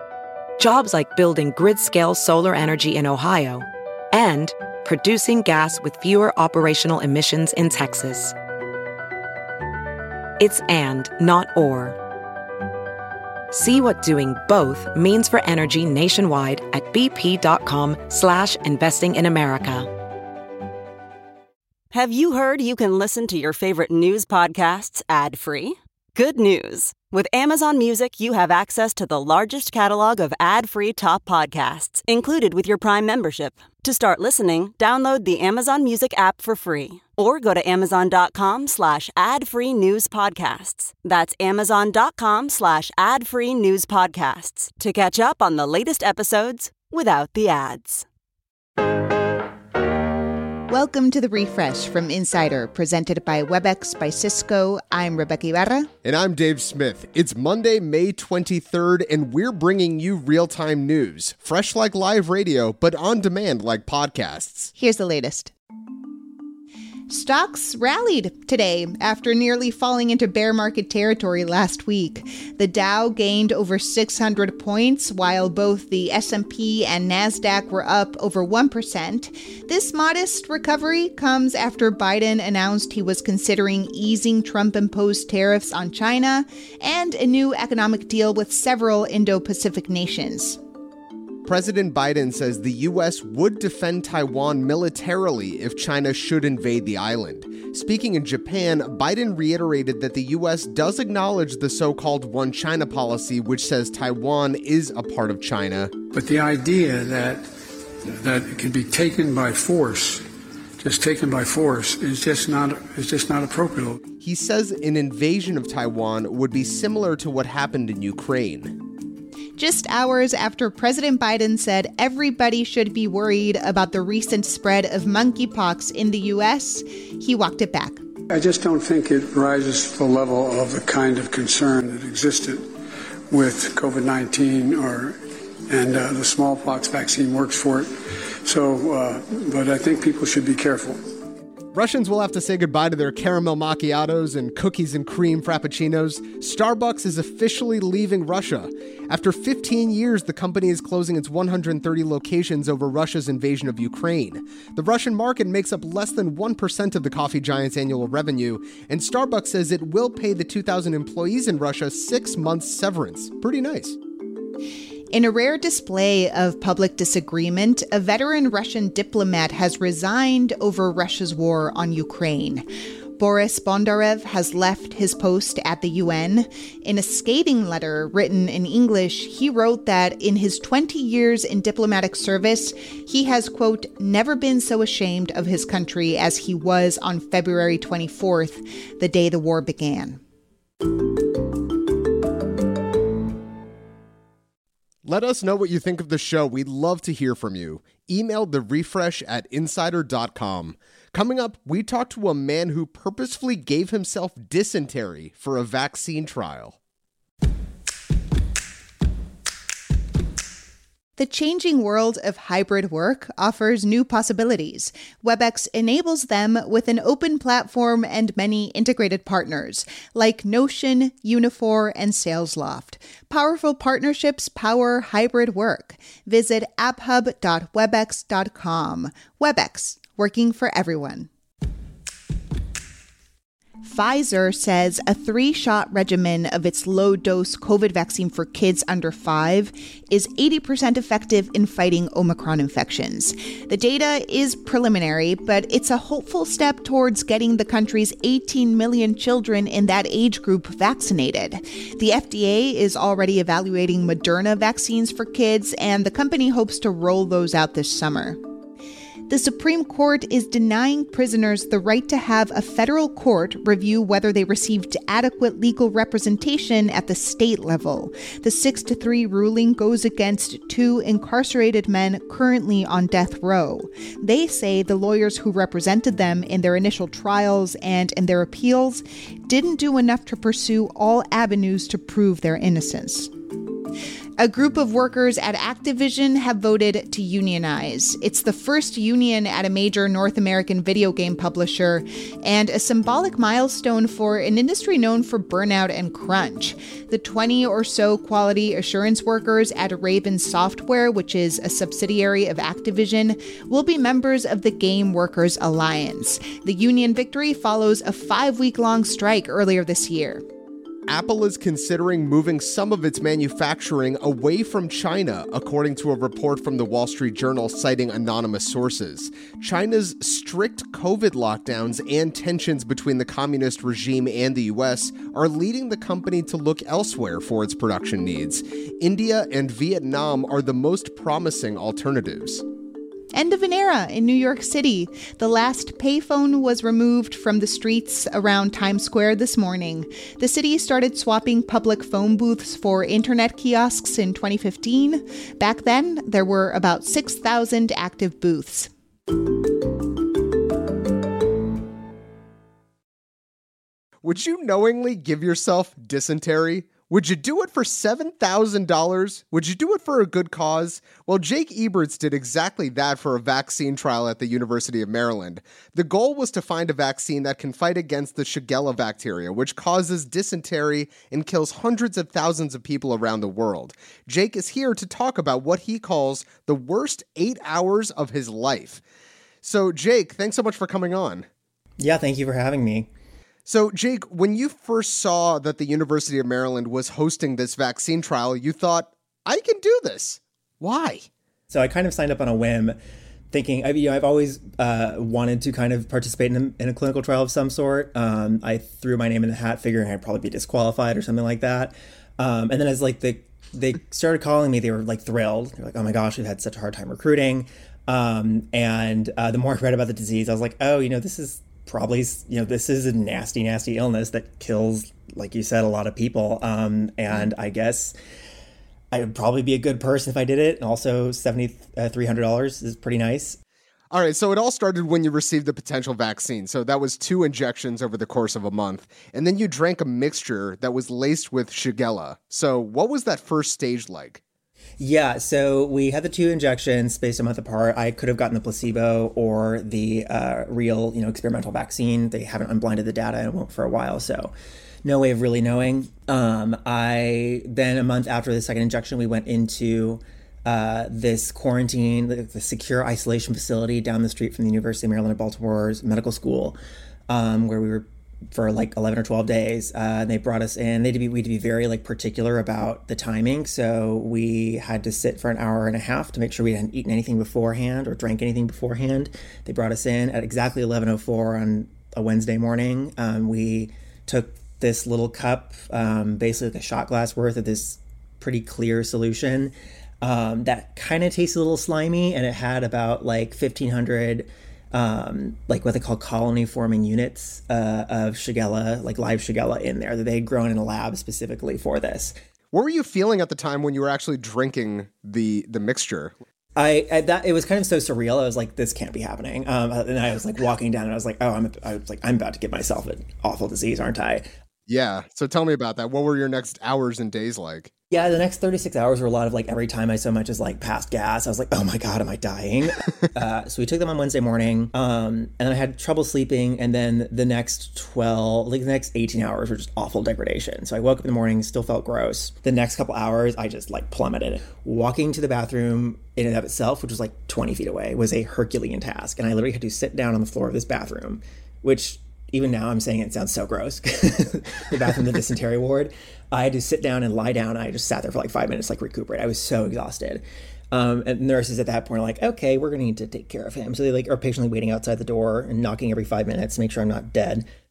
Jobs like building grid scale solar energy in Ohio and producing gas with fewer operational emissions in Texas. It's and, not or. See what doing both means for energy nationwide at bp.com slash investing in America. Have you heard you can listen to your favorite news podcasts ad-free? Good news. With Amazon Music, you have access to the largest catalog of ad-free top podcasts included with your Prime membership. To start listening, download the Amazon Music app for free or go to amazon.com slash ad-free news podcasts. That's amazon.com slash ad-free news podcasts to catch up on the latest episodes without the ads. Welcome to the refresh from Insider, presented by WebEx by Cisco. I'm Rebeca Ibarra. And I'm Dave Smith. It's Monday, May 23rd, and we're bringing you real time news, fresh like live radio, but on demand like podcasts. Here's the latest. Stocks rallied today after nearly falling into bear market territory last week. The Dow gained over 600 points while both the S&P and Nasdaq were up over 1%. This modest recovery comes after Biden announced he was considering easing Trump-imposed tariffs on China and a new economic deal with several Indo-Pacific nations. President Biden says the U.S. would defend Taiwan militarily if China should invade the island. Speaking in Japan, Biden reiterated that the U.S. does acknowledge the so called One China policy, which says Taiwan is a part of China. But the idea that, that it can be taken by force just taken by force is just not is just not appropriate. He says an invasion of Taiwan would be similar to what happened in Ukraine just hours after President Biden said everybody should be worried about the recent spread of monkeypox in the U.S., he walked it back. I just don't think it rises to the level of the kind of concern that existed with COVID 19 or and uh, the smallpox vaccine works for it. So, uh, but I think people should be careful. Russians will have to say goodbye to their caramel macchiatos and cookies and cream frappuccinos. Starbucks is officially leaving Russia. After 15 years, the company is closing its 130 locations over Russia's invasion of Ukraine. The Russian market makes up less than 1% of the coffee giant's annual revenue, and Starbucks says it will pay the 2,000 employees in Russia six months severance. Pretty nice. In a rare display of public disagreement, a veteran Russian diplomat has resigned over Russia's war on Ukraine. Boris Bondarev has left his post at the UN. In a scathing letter written in English, he wrote that in his 20 years in diplomatic service, he has, quote, never been so ashamed of his country as he was on February 24th, the day the war began. Let us know what you think of the show. We'd love to hear from you. Email the refresh at insider.com. Coming up, we talk to a man who purposefully gave himself dysentery for a vaccine trial. The changing world of hybrid work offers new possibilities. WebEx enables them with an open platform and many integrated partners like Notion, Unifor, and SalesLoft. Powerful partnerships power hybrid work. Visit apphub.webex.com. WebEx, working for everyone. Pfizer says a three shot regimen of its low dose COVID vaccine for kids under five is 80% effective in fighting Omicron infections. The data is preliminary, but it's a hopeful step towards getting the country's 18 million children in that age group vaccinated. The FDA is already evaluating Moderna vaccines for kids, and the company hopes to roll those out this summer the Supreme Court is denying prisoners the right to have a federal court review whether they received adequate legal representation at the state level. The 6 to 3 ruling goes against two incarcerated men currently on death row. They say the lawyers who represented them in their initial trials and in their appeals didn't do enough to pursue all avenues to prove their innocence. A group of workers at Activision have voted to unionize. It's the first union at a major North American video game publisher and a symbolic milestone for an industry known for burnout and crunch. The 20 or so quality assurance workers at Raven Software, which is a subsidiary of Activision, will be members of the Game Workers Alliance. The union victory follows a five week long strike earlier this year. Apple is considering moving some of its manufacturing away from China, according to a report from the Wall Street Journal citing anonymous sources. China's strict COVID lockdowns and tensions between the communist regime and the US are leading the company to look elsewhere for its production needs. India and Vietnam are the most promising alternatives. End of an era in New York City. The last payphone was removed from the streets around Times Square this morning. The city started swapping public phone booths for internet kiosks in 2015. Back then, there were about 6,000 active booths. Would you knowingly give yourself dysentery? Would you do it for $7,000? Would you do it for a good cause? Well, Jake Eberts did exactly that for a vaccine trial at the University of Maryland. The goal was to find a vaccine that can fight against the Shigella bacteria, which causes dysentery and kills hundreds of thousands of people around the world. Jake is here to talk about what he calls the worst eight hours of his life. So, Jake, thanks so much for coming on. Yeah, thank you for having me. So, Jake, when you first saw that the University of Maryland was hosting this vaccine trial, you thought, I can do this. Why? So, I kind of signed up on a whim, thinking, I've, you know, I've always uh, wanted to kind of participate in a, in a clinical trial of some sort. Um, I threw my name in the hat, figuring I'd probably be disqualified or something like that. Um, and then, as like the they started calling me, they were like thrilled. They're like, "Oh my gosh, we've had such a hard time recruiting." Um, and uh, the more I read about the disease, I was like, "Oh, you know, this is probably you know this is a nasty nasty illness that kills like you said a lot of people um, and i guess i would probably be a good person if i did it and also $7300 is pretty nice all right, so it all started when you received the potential vaccine. So that was two injections over the course of a month. And then you drank a mixture that was laced with Shigella. So what was that first stage like? Yeah, so we had the two injections spaced a month apart. I could have gotten the placebo or the uh, real, you know, experimental vaccine. They haven't unblinded the data and won't for a while, so no way of really knowing. Um, I then a month after the second injection, we went into uh, this quarantine, the, the, secure isolation facility down the street from the University of Maryland at Baltimore's medical school, um, where we were for like 11 or 12 days. Uh, they brought us in. They had to be, we had to be very like particular about the timing. So we had to sit for an hour and a half to make sure we hadn't eaten anything beforehand or drank anything beforehand. They brought us in at exactly 11.04 on a Wednesday morning. Um, we took this little cup, um, basically like a shot glass worth of this pretty clear solution um, that kind of tasted a little slimy and it had about like 1500 um, like what they call colony forming units uh, of Shigella, like live Shigella in there that they had grown in a lab specifically for this. What were you feeling at the time when you were actually drinking the the mixture? I, I, that it was kind of so surreal. I was like, this can't be happening. Um, and I was like walking down, and I was like, oh, I'm I was like, I'm about to get myself an awful disease, aren't I? Yeah. So tell me about that. What were your next hours and days like? Yeah, the next 36 hours were a lot of like every time I so much as like passed gas, I was like, oh my God, am I dying? uh, so we took them on Wednesday morning. Um, and I had trouble sleeping. And then the next 12, like the next 18 hours were just awful degradation. So I woke up in the morning, still felt gross. The next couple hours, I just like plummeted. Walking to the bathroom in and of itself, which was like 20 feet away, was a Herculean task. And I literally had to sit down on the floor of this bathroom, which even now I'm saying it sounds so gross. the bathroom, the dysentery ward. I had to sit down and lie down. I just sat there for like five minutes, like recuperate. I was so exhausted. Um, and nurses at that point are like, okay, we're gonna need to take care of him. So they like are patiently waiting outside the door and knocking every five minutes to make sure I'm not dead.